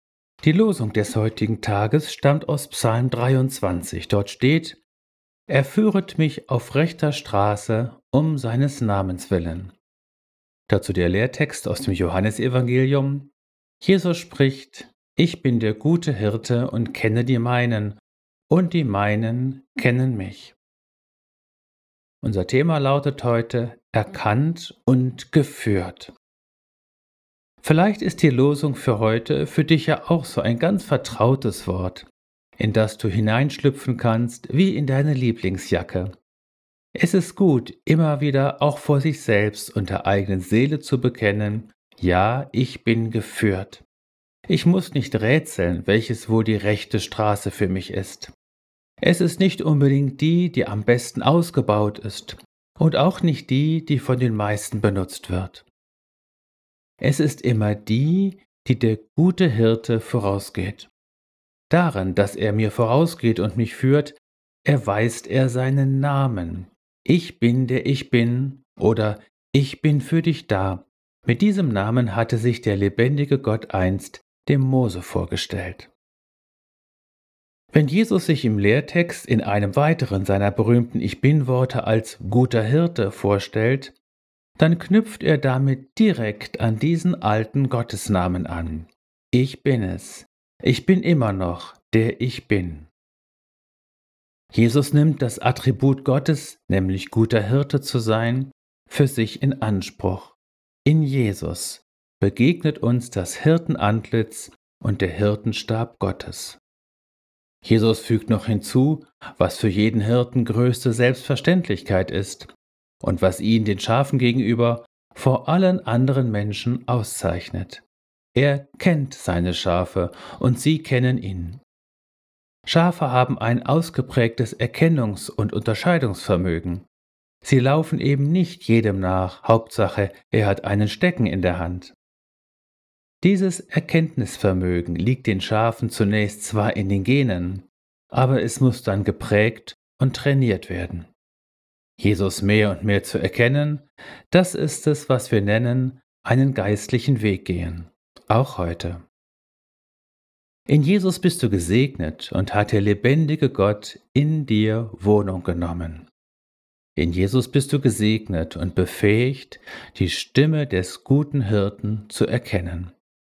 Die Losung des heutigen Tages stammt aus Psalm 23. Dort steht, Er führet mich auf rechter Straße um seines Namens willen. Dazu der Lehrtext aus dem Johannesevangelium. Jesus spricht, Ich bin der gute Hirte und kenne die meinen, und die meinen kennen mich. Unser Thema lautet heute Erkannt und geführt. Vielleicht ist die Losung für heute für dich ja auch so ein ganz vertrautes Wort, in das du hineinschlüpfen kannst wie in deine Lieblingsjacke. Es ist gut, immer wieder auch vor sich selbst und der eigenen Seele zu bekennen, ja, ich bin geführt. Ich muss nicht rätseln, welches wohl die rechte Straße für mich ist. Es ist nicht unbedingt die, die am besten ausgebaut ist, und auch nicht die, die von den meisten benutzt wird. Es ist immer die, die der gute Hirte vorausgeht. Daran, dass er mir vorausgeht und mich führt, erweist er seinen Namen. Ich bin der ich bin oder ich bin für dich da. Mit diesem Namen hatte sich der lebendige Gott einst dem Mose vorgestellt. Wenn Jesus sich im Lehrtext in einem weiteren seiner berühmten Ich bin Worte als guter Hirte vorstellt, dann knüpft er damit direkt an diesen alten Gottesnamen an. Ich bin es. Ich bin immer noch der Ich bin. Jesus nimmt das Attribut Gottes, nämlich guter Hirte zu sein, für sich in Anspruch. In Jesus begegnet uns das Hirtenantlitz und der Hirtenstab Gottes. Jesus fügt noch hinzu, was für jeden Hirten größte Selbstverständlichkeit ist, und was ihn den Schafen gegenüber vor allen anderen Menschen auszeichnet. Er kennt seine Schafe und sie kennen ihn. Schafe haben ein ausgeprägtes Erkennungs- und Unterscheidungsvermögen. Sie laufen eben nicht jedem nach, Hauptsache, er hat einen Stecken in der Hand. Dieses Erkenntnisvermögen liegt den Schafen zunächst zwar in den Genen, aber es muss dann geprägt und trainiert werden. Jesus mehr und mehr zu erkennen, das ist es, was wir nennen, einen geistlichen Weg gehen, auch heute. In Jesus bist du gesegnet und hat der lebendige Gott in dir Wohnung genommen. In Jesus bist du gesegnet und befähigt, die Stimme des guten Hirten zu erkennen.